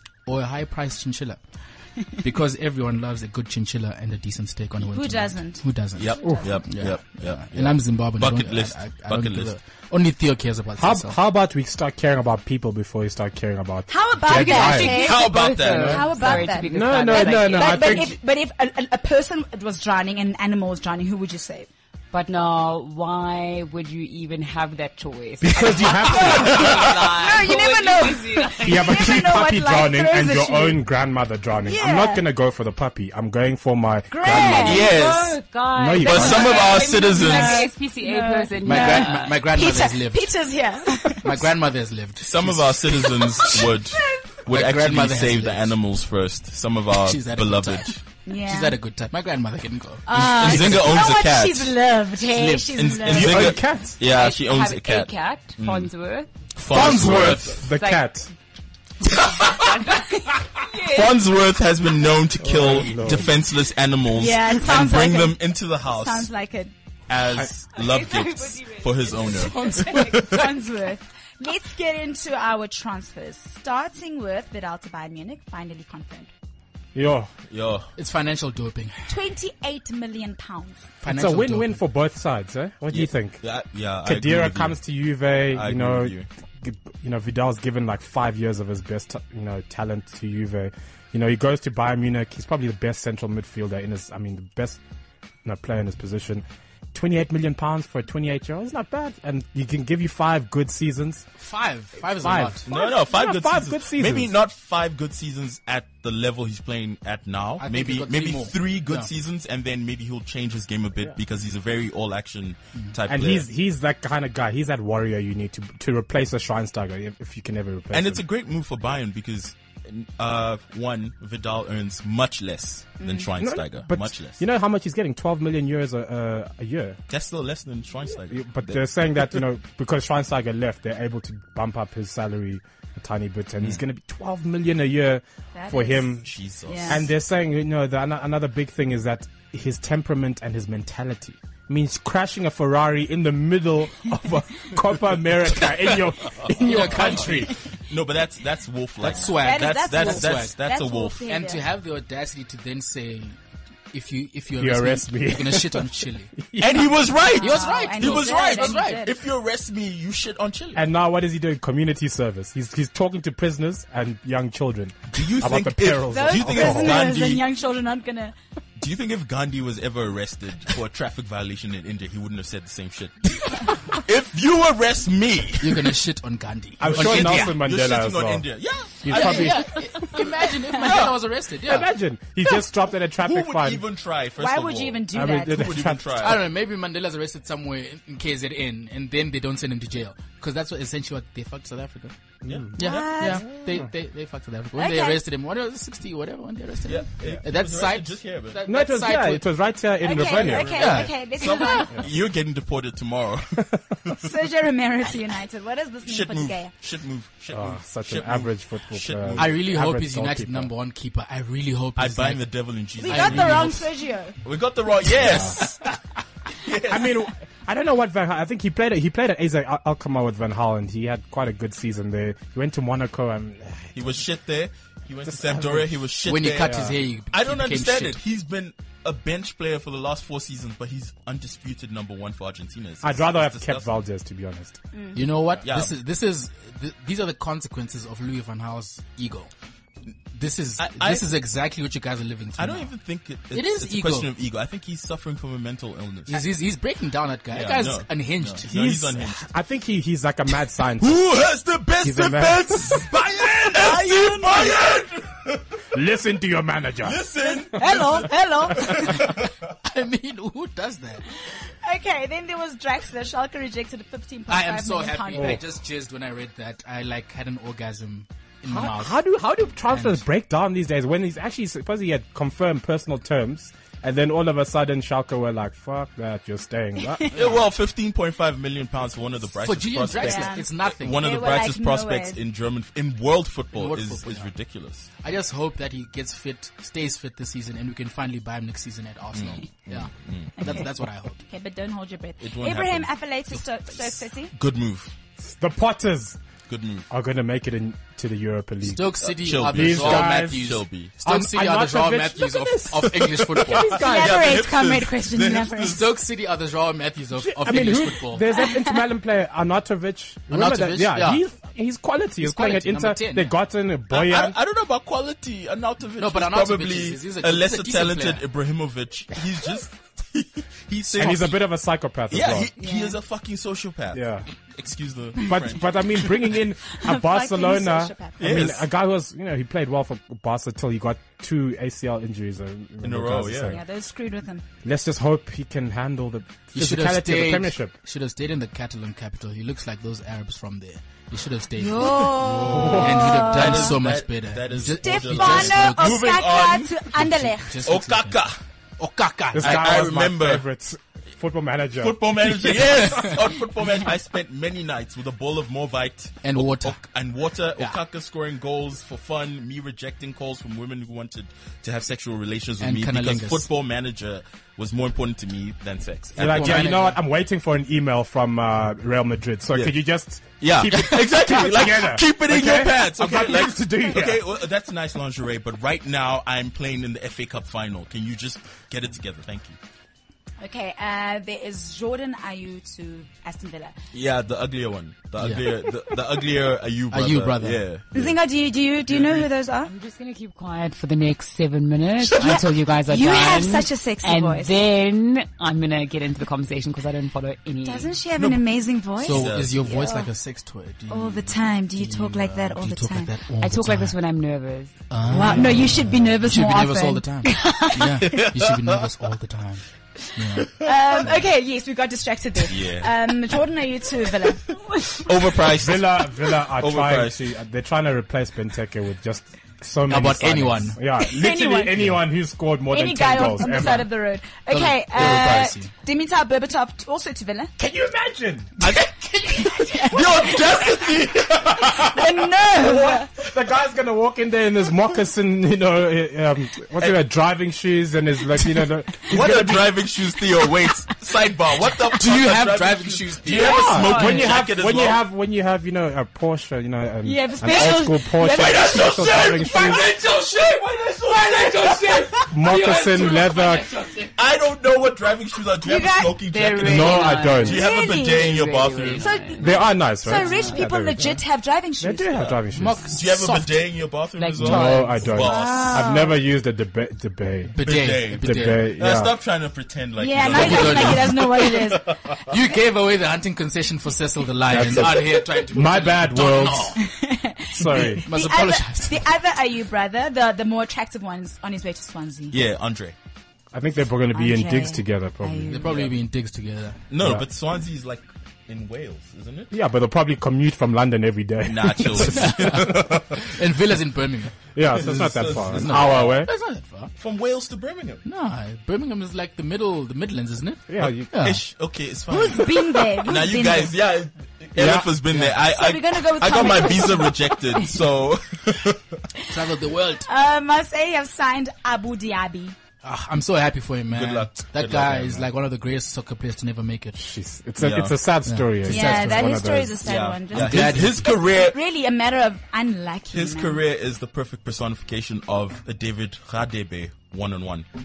or a high-priced chinchilla. because everyone loves a good chinchilla and a decent steak on a winter night. doesn't? Who doesn't? Yep, yep, Yeah, yep, yeah. yep. And I'm Zimbabwean. I Bucket don't- list, I, I, I bucket don't give list. a- only Theo cares about How, Cecil. how about we start caring about people before we start caring about? How about Jagged that? eye. eh? How about that? How about Sorry that? To be No, this no, bad, no, but- no. I But, but think- if but if a, a- a person was drowning and an animal was drowning, who would you save? But now, why would you even have that choice? Because you have no, Oh, you never know. to, you have a never cute know what puppy life drowning throws and at your you. own grandmother drowning. I'm Yeah. not gonna go for the puppy. I'm going for my Great. grandmother. Yes. God. No, you But can't. some of our Like citizens, SPCA person. my, yeah. grand, my, my grandmother Peter, has lived. Peter's here. My grandmother has lived. some of our citizens would would My actually grandmother has save the lived. animals first. Some of our She's had a good beloved. time. yeah. Uh, She's had a good time. My grandmother can go. Nzinga Oh, you know owns a what? cat. She's loved. Hey, lived. she's In- loved. You Nzinga- own Oh, cats. Yeah, she owns have a cat. cat, Farnsworth. Farnsworth. The like- cat. Farnsworth has been known to kill Oh, Lord. defenseless animals Yeah, it and sounds bring like a- them into the house Sounds like it. as love sorry, gifts what do you mean? for his owner. Farnsworth. Let's get into our transfers, starting with Vidal to Bayern Munich, finally confirmed. Yo, Yo, It's financial doping. 28 million pounds. it's Financial a win-win doping. for both sides, eh? What do you think? Yeah, yeah. I agree Kadira with you. comes to Juve, agree you know, with you. g- you know Vidal's given like five years of his best, you know, talent to Juve. You know, he goes to Bayern Munich. He's probably the best central midfielder in his, I mean, the best you know, player in his position. 28 million pounds for a 28 year old is not bad, and he can give you five good seasons. Five. Five is Five. a lot. No, no, five, No, good, five seasons. good seasons. Maybe not five good seasons at the level he's playing at now. I think maybe he's got maybe three more. good Yeah. seasons, and then maybe he'll change his game a bit because he's a very all-action type Mm-hmm. And player. he's he's that kind of guy. He's that warrior you need to to replace a Schweinsteiger if, if you can ever replace. and him. it's a great move for Bayern because uh, one, Vidal earns much less than Schweinsteiger. Mm-hmm. but much less. you know how much he's getting? 12 million euros a, uh, a year. That's still less than Schweinsteiger. You- But they're saying that, you know, because Schweinsteiger left, they're able to bump up his salary a tiny bit and he's going to be 12 million a year That for is- him. Jesus. Yeah. And they're saying, you know, the, ano- another big thing is that his temperament and his mentality means crashing a Ferrari in the middle of a Copa America in your in your country. No, but that's that's wolf like. That's swag. That That's is- that's that's, that's that's, wolf. a wolf. behavior. and to have the audacity to then say, if you if you You arrest, arrest me, me. you're gonna shit on Chile. And he was right. He was right. and He he was did, and right. He was he right. did. If you arrest me, you shit on Chile. And now what is he doing? Community service. He's he's talking to prisoners and young children. do you about think the if, perils of do you Those think alcohol. if it's prisoners and Gandhi young children aren't gonna. do you think if Gandhi was ever arrested for a traffic violation in India, he wouldn't have said the same shit? if you arrest me, You're gonna shit on Gandhi. I'm On sure India. Nelson you're Mandela shitting as on well. India. Yeah. He's I- probably Yeah, imagine if Mandela was arrested. Yeah, imagine he just stopped at a who traffic would fine. even try? First Why of would all? you even do I mean, that? the- Who would even try? I don't know. Maybe Mandela's arrested somewhere in KZN, and then they don't send him to jail because that's what essentially what they fucked South Africa. Yeah. Yeah, What? yeah. They they they fucked South Africa when they Okay. arrested him. What was it, sixty whatever when they arrested him? Yeah, yeah. Uh, He That was arrested site just here, but- that- No, it that was site yeah, with- it was right here in Okay, Rivonia. okay, Yeah. okay. Let's move on. You're getting deported tomorrow. Sergio Romero to United. What does this mean shit for move. Gea? Shit move. Shit Ah, move. such shit an move, average football shit player. move. I really hope Average he's United goalkeeper. number one keeper. I really hope. I he's bind the like- devil in We Jesus. got the really wrong hope- Sergio. We got the wrong. Yes. I mean, I don't know what Van. Gaal- I think he played. He played at AZ Al- Alkmaar with Van Hal, and he had quite a good season there. He went to Monaco, and He was shit there. He went to Sampdoria. He was shit when he there. cut his hair. He I don't became understand shit. it. He's been a bench player for the last four seasons, but he's undisputed number one for Argentina. It's- I'd rather it's have kept disgusting. Valdez, to be honest. You know what? Yeah. This is this is th- these are the consequences of Louis van Gaal's ego. This is I- I- this is exactly what you guys are living through. I don't now. even think it, it's, It is it's ego. a question of ego. I think he's suffering from a mental illness. He's, he's, he's breaking down that guy. Yeah, that guy's no, unhinged. no, he's unhinged. I think he he's like a mad scientist. Who has the best He's a man. defense? Bayern! FC Bayern! Listen to your manager. Listen! Hello, hello. I mean, who does that? Okay, then there was Draxler. Schalke rejected a 15.5 I am so million happy. Oh. pound I Oh. bid. just jizzed when I read that. I like had an orgasm in my How, mouth. how do how do transfers break down these days when he's actually supposed he had confirmed personal terms, and then all of a sudden Schalke were like, "Fuck that, you're staying." That- Yeah, well, 15.5 million pounds for one of the For brightest Julian prospects. Draxler, Yeah. it's nothing. One of They the were like, brightest no prospects way. in German, in world football, world is, football, is yeah. ridiculous. I just hope that he gets fit, stays fit this season, and we can finally buy him next season at Arsenal. Mm. Yeah, that's that's what I hope. Okay, but don't hold your breath. It won't Abraham happen. Affalay to Stoke, Stoke City. Good move. the Potters Good move. are going to make it into the Europa League. Stoke City Chill, are the please, Joel Uh, guys. Matthews. Chill, be. Stoke I'm- City I'm are not the Joel convinced. Matthews Look of, at this. of English football. Elaborate, hipsters. comrade question. Elaborate. Stoke City are the Joel Matthews of, of I mean, English who, football. there's that Inter Milan player Arnautovic. Remember that? Arnautovic, Yeah, yeah. He's, he's quality. He's, playing at quality, Inter. number 10, they yeah. got in Boyan. I, I don't know about quality. Arnautovic No, but is Arnautovic probably is- he's a- a he's a lesser decent talented player. Ibrahimovic. He's just he's and he's a bit of a psychopath as yeah, well. he, he is a fucking sociopath. Yeah. excuse the but French. but I mean, bringing in a Barcelona. sociopath. I mean, Yes. a guy who was you know he played well for Barca till he got two ACL injuries uh, in a row, yeah. Yeah, they're screwed with him. Let's just hope he can handle the He should have physicality of stayed. the Premiership. Should have stayed in the Catalan capital. He looks like those Arabs from there. He should have stayed, Oh. and he'd have done That is- so much that- better. that is He ju- he borderline. just Stefano looks- Moving on. Osaka to Anderlecht. just Oh, looks like him. Okaka, Okaka. This I- guy I was remember. my favorite football manager. football manager. yes, on football manager, I spent many nights with a bowl of Morvite and water. Ok- and water. Yeah. Okaka scoring goals for fun. Me rejecting calls from women who wanted to have sexual relations with And me because cunnilingus. football manager was more important to me than sex. You're like, Football yeah, you know what? manager. I'm waiting for an email from uh, Real Madrid. So Yeah. could you just Yeah, keep it, exactly. keep it like, together. keep it in Okay? your pants. I've Okay, got like, things to do here. Okay, well, that's nice lingerie, but right now I'm playing in the FA Cup final. Can you just get it together? Thank you. Okay, uh, there is Jordan Ayu to Aston Villa. Yeah, the uglier one, the Yeah. uglier, the, the uglier are you, brother? Ayew brother. Yeah. Zinga, do you, do you, do you know who those are? I'm just gonna keep quiet for the next seven minutes until you guys are You done. have such a sexy and voice. then I'm gonna get into the conversation because I don't follow any. Doesn't she have an amazing voice? So is your voice like a sex toy? Do you, all the time. Do you talk like that all do you the talk like time? that all I the talk like time? this when I'm nervous. Uh, Wow. No, you should be nervous You should more be nervous often. all the time. yeah, you should be nervous all the time. Um, okay, yes, we got distracted there. Yeah. Um, Jordan, are you too, Villa? Overpriced. Villa, Villa are trying Overpriced. to. They're trying to replace Benteke with just so many About signings. anyone. Yeah, literally Anyone. anyone, who scored more Any than guy 10 on, goals. on the ever. side of the road. Okay, Tell him. uh, Pricey. Dimitar Berbatov t- also to Villa. Can you imagine? The nerve! The guy's gonna walk in there in his moccasin, you know, uh, um, what's it, uh, driving shoes and his like, you know, the- he's What gonna are driving shoes, Theo? Wait, sidebar. What the? Do you have driving shoes, Theo? have Ah, when you have jacket as when you well? have when you have you know a Porsche, you know, um, You have a an special- old school Porsche, you have special driving shoes, your shit? Why they so? Why they moccasin leather. I don't know what driving shoes are. Do you, You have guys- a smoking They're jacket? really No, I nice. don't. Do you have a Really? bidet in your Really, bathroom? really So, They are nice, so right? rich Yeah, people they're- legit have driving They shoes. do have driving shoes. Mock Do you have soft a bidet in your bathroom Like as well? Uh, no, tar- I don't. Boss. I've never used a debate. Debate. bidet. Bidet. Debate. Uh, Yeah. stop trying to pretend like Yeah, you now don't he know. doesn't, like, he doesn't know what it is. You gave away the hunting concession for Cecil the Lion That's it. out here trying to. My bad, Don't world. know. Sorry. Must the, other, apologize. the other IU brother, the, the more attractive one, is on his way to Swansea. Yeah, Andre. I think they're going to be in Okay. digs together, probably. They're probably being digs together. No, but Swansea is like in Wales, isn't it? Yeah, but they'll probably commute from London every day. Nah, chill. And Villa's in Birmingham. Yeah, so it's not that It's- far. it's An not- hour away. That's not that far. From Wales to Birmingham. No, Birmingham is like the middle, the Midlands, isn't it? Yeah, you, Yeah. Ish. Okay, it's fine. Who's been there? Who's now you been guys, there? yeah, Elif has been there. I, I, we're gonna go with I got my Tommy. visa rejected, so Travel the world. Uh, Marseille have signed Abu Dhabi. Ah, I'm so happy for him, man. Good luck. That Good luck, guy yeah, is man. like one of the greatest soccer players to never make it. jeez. it's a Yeah. it's a sad story. It's Yeah, just that one of history is those- a sad yeah, one. Just yeah. Daddy. His, his career, Really a matter of unlucky. his man. career is the perfect personification of a David Radebe one on one.